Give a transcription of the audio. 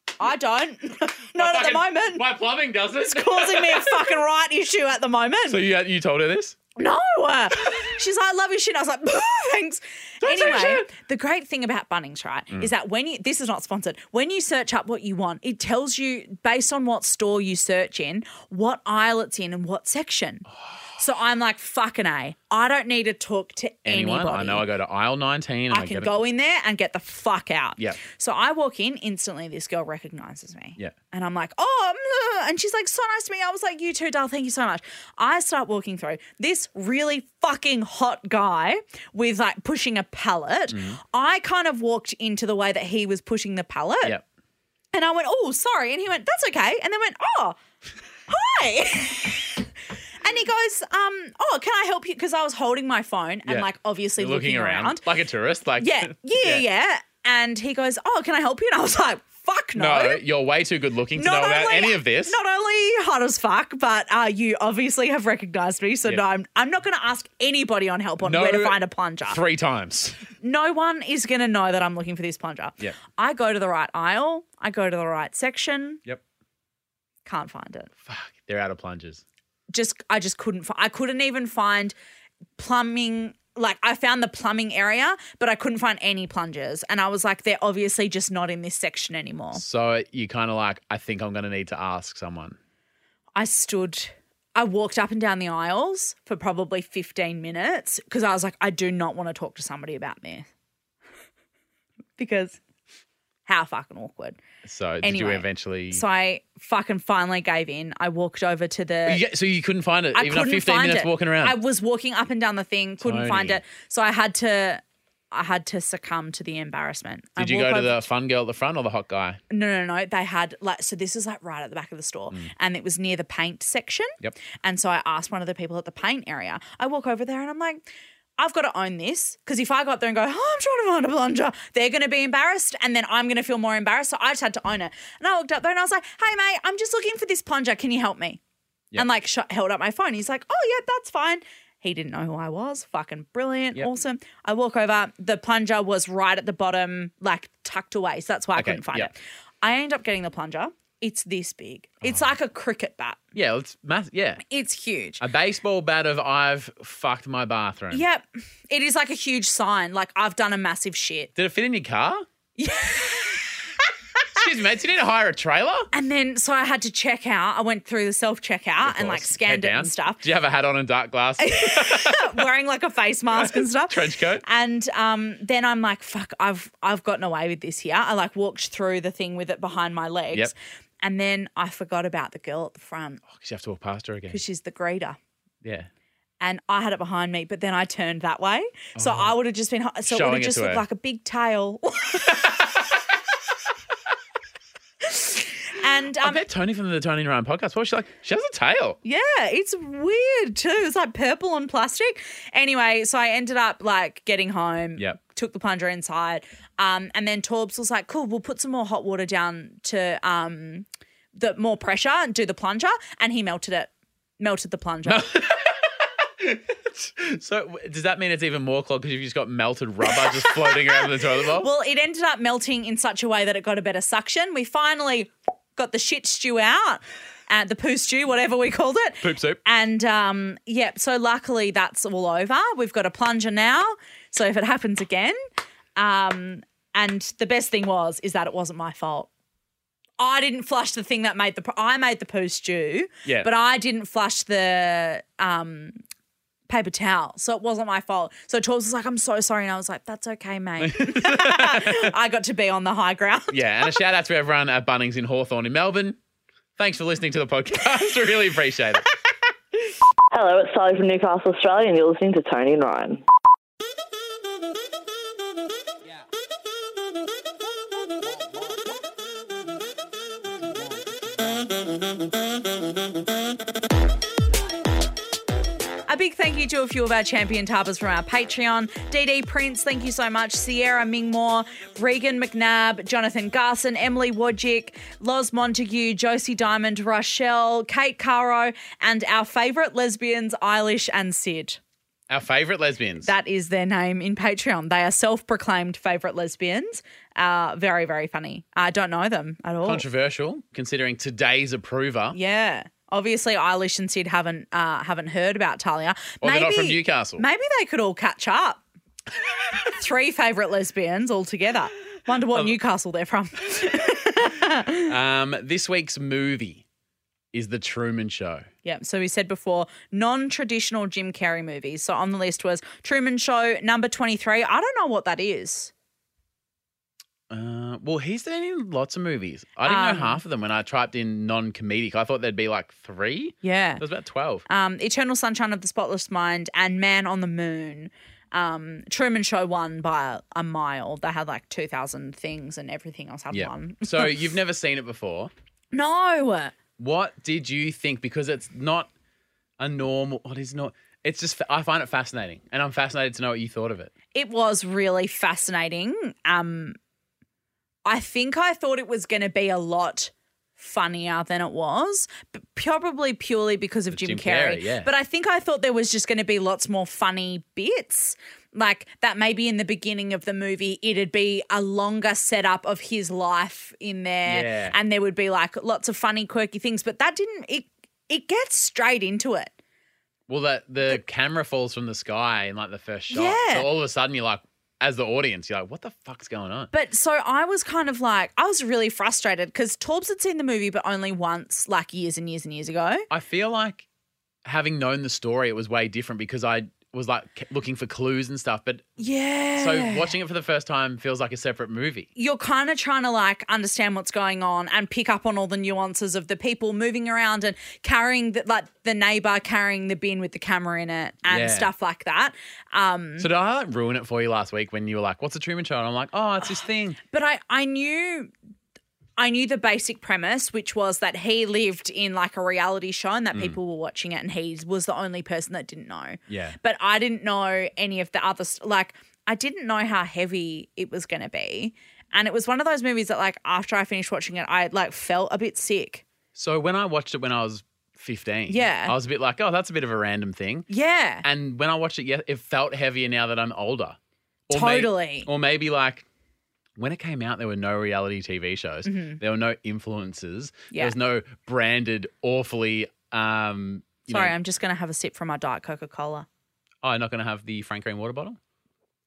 I don't. Not at the Fucking- moment. My plumbing doesn't. It's causing me a fucking right issue at the moment. So you you told her this? No. She's like, I love your shit. I was like, thanks. Don't say anyway, shit. Mm. the great thing about Bunnings, right, is that when you, this is not sponsored, when you search up what you want, it tells you based on what store you search in, what aisle it's in and what section. So I'm like, fucking A. I don't need to talk to Anyone? anybody. I know I go to aisle 19 and I, I can get go in there and get the fuck out. Yeah. So I walk in instantly. This girl recognizes me. Yeah. And I'm like, oh, mm, and she's like, so nice to meet. you." I was like, you too, doll. Thank you so much. I start walking through this really fucking hot guy with like pushing a pallet. Mm-hmm. I kind of walked into the way that he was pushing the pallet, it. Yep. and I went, oh, sorry. And he went, that's okay. And then went, oh, hi. And he goes, um, oh, can I help you? Because I was holding my phone and Yeah. like obviously You're looking, around, around. like a tourist. Like Yeah, yeah, yeah, And he goes, Oh, can I help you? And I was like, Fuck no. No, you're way too good looking to know about any of this. Not only hot as fuck, but uh, you obviously have recognized me. So Yeah. no, I'm, I'm not going to ask anybody on help on No where to find a plunger. Three times. No one is going to know that I'm looking for this plunger. Yeah. I go to the right aisle, I go to the right section, Yep. can't find it. Fuck. They're out of plungers. Just I just couldn't. Fi- I couldn't even find plumbing. Like I found the plumbing area, but I couldn't find any plungers, and I was like, they're obviously just not in this section anymore. So you kind of like, I think I'm going to need to ask someone. I stood, I walked up and down the aisles for probably 15 minutes because I was like, I do not want to talk to somebody about this. because how fucking awkward. So did Anyway, you eventually? So I fucking finally gave in. I walked over to the. You get- so you couldn't find it I even couldn't after 15 find minutes it. walking around. I was walking up and down the thing, couldn't find Tony. it. So I had to. I had to succumb to the embarrassment. I did you walk go to over- the fun girl at the front or the hot guy? No, no, no. They had like so. This is like right at the back of the store, and it was near the paint section. Yep. And so I asked one of the people at the paint area. I walk over there and I'm like, I've got to own this because if I go up there and go, oh, I'm trying to find a plunger, they're going to be embarrassed, and then I'm going to feel more embarrassed. So I just had to own it. And I walked up there and I was like, Hey, mate, I'm just looking for this plunger. Can you help me? Yep. And like sh- held up my phone. He's like, Oh yeah, that's fine. He didn't know who I was. Fucking brilliant, Yep. awesome. I walk over. The plunger was right at the bottom, like tucked away. So that's why I Okay, couldn't find yep. it. I end up getting the plunger. It's this big. Oh. It's like a cricket bat. Yeah, it's mass. Yeah, It's huge. a baseball bat of I've fucked my bathroom. Yep. It is like a huge sign. Like I've done a massive shit. Did it fit in your car? Excuse me, mate. Do you need to hire a trailer? And then so I had to check out. I went through the self checkout and like Head scanned it down. and stuff, Do you have a hat on and dark Oh, glasses, wearing like a face mask and stuff. trench coat? And um, then I'm like, fuck, I've I've gotten away with this here. I like walked through the thing with it behind my legs. Yep. And then I forgot about the girl at the front Because you have to walk past her again. because she's the greeter. Yeah. and I had it behind me, but then I turned that way. So I would have just been, so it would Oh. Showing have it just to looked her. like a big tail. and I um, met Tony from the Tony and Ryan podcast. What was she like? She has a tail. yeah, it's weird too. It's like purple and plastic. Anyway, so I ended up like getting home. Yep. Took the plunger inside. Um, and then Torbs was like, cool, we'll put some more hot water down to um, the more pressure and do the plunger. And he melted it, melted the plunger. So w- does that mean it's even more clogged because you've just got melted rubber just floating around in the toilet bowl? Well, it ended up melting in such a way that it got a better suction. We finally got the shit stew out, uh, the poo stew, whatever we called it. Poop soup. And um, yeah, so luckily that's all over. We've got a plunger now. So if it happens again, um, and the best thing was is that it wasn't my fault. I didn't flush the thing that made the. I made the poo stew, Yeah. but I didn't flush the um, paper towel, so it wasn't my fault. So Torbs was like, "I'm so sorry," and I was like, "That's okay, mate." I got to be on the high ground. Yeah, and a shout out to everyone at Bunnings in Hawthorne in Melbourne. Thanks for listening to the podcast. really appreciate it. Hello, it's Sally from Newcastle, Australia, and you're listening to Tony and Ryan. A big Big thank you to a few of our champion tarpers from our Patreon. DD Prince, thank you so much. Sierra Mingmore, Regan McNabb, Jonathan Garson, Emily Wodgick, Loz Montague, Josie Diamond, Rochelle, Kate Caro, and our favourite lesbians, Eilish and Sid. Our favorite lesbians. That is their name in Patreon. They are self proclaimed favourite lesbians. Uh, very, very funny. I don't know them at all. Controversial, considering today's approver. Yeah. Obviously, Eilish and Sid haven't uh, haven't heard about Talia. Or they're not from Newcastle. Maybe they could all catch up. Three favourite lesbians all together. Wonder what Newcastle they're from. Um, this week's movie is The Truman Show. yeah. So we said before, non-traditional Jim Carrey movies. So on the list was Truman Show number twenty three. I don't know what that is. Uh, well, he's been in lots of movies. I didn't Um, know half of them when I typed in non comedic. I thought there'd be like three. Yeah. There's about 12. um, Eternal Sunshine of the Spotless Mind and Man on the Moon. Um, Truman Show won by a mile. They had like 2,000 things and everything else had Yeah. one. so you've never seen it before. No. What did you think? Because it's not a normal. What is not? It's just. I find it fascinating, and I'm fascinated to know what you thought of it. It was really fascinating. Um, I think I thought it was going to be a lot funnier than it was, but probably purely because of Jim, Jim Carrey. Carrey, yeah. But I think I thought there was just going to be lots more funny bits. Like that, maybe in the beginning of the movie, it'd be a longer setup of his life in there, Yeah. and there would be like lots of funny, quirky things. But that didn't. It it gets straight into it. Well, that the camera falls from the sky in like the first shot. Yeah. So all of a sudden, you're like, as the audience, you're like, what the fuck's going on? But so I was kind of like, I was really frustrated because Torbs had seen the movie, but only once, like years and years and years ago. I feel like having known the story, it was way different because I was like ke- looking for clues and stuff. But Yeah. so watching it for the first time feels like a separate movie. You're kind of trying to like understand what's going on and pick up on all the nuances of the people moving around and carrying the, like the neighbor carrying the bin with the camera in it and Yeah. stuff like that. Um, So did I like ruin it for you last week when you were like, "What's a Truman Show?" And I'm like, "Oh, it's this thing." but I, I knew I knew the basic premise, which was that he lived in like a reality show and that Mm. people were watching it, and he was the only person that didn't know. Yeah. but I didn't know any of the other st- like I didn't know how heavy it was going to be. And it was one of those movies that like after I finished watching it I like felt a bit sick. So when I watched it when I was 15, Yeah. I was a bit like, "Oh, that's a bit of a random thing." Yeah. And when I watched it, yeah, it felt heavier now that I'm older. Or may- Totally. or maybe like when it came out, there were no reality TV shows. There were no influences. Mm-hmm. Yeah. There was no branded, awfully. Um, you Sorry, know, I'm just going to have a sip from my diet Coca-Cola. oh, I'm not going to have the Frank Green water bottle.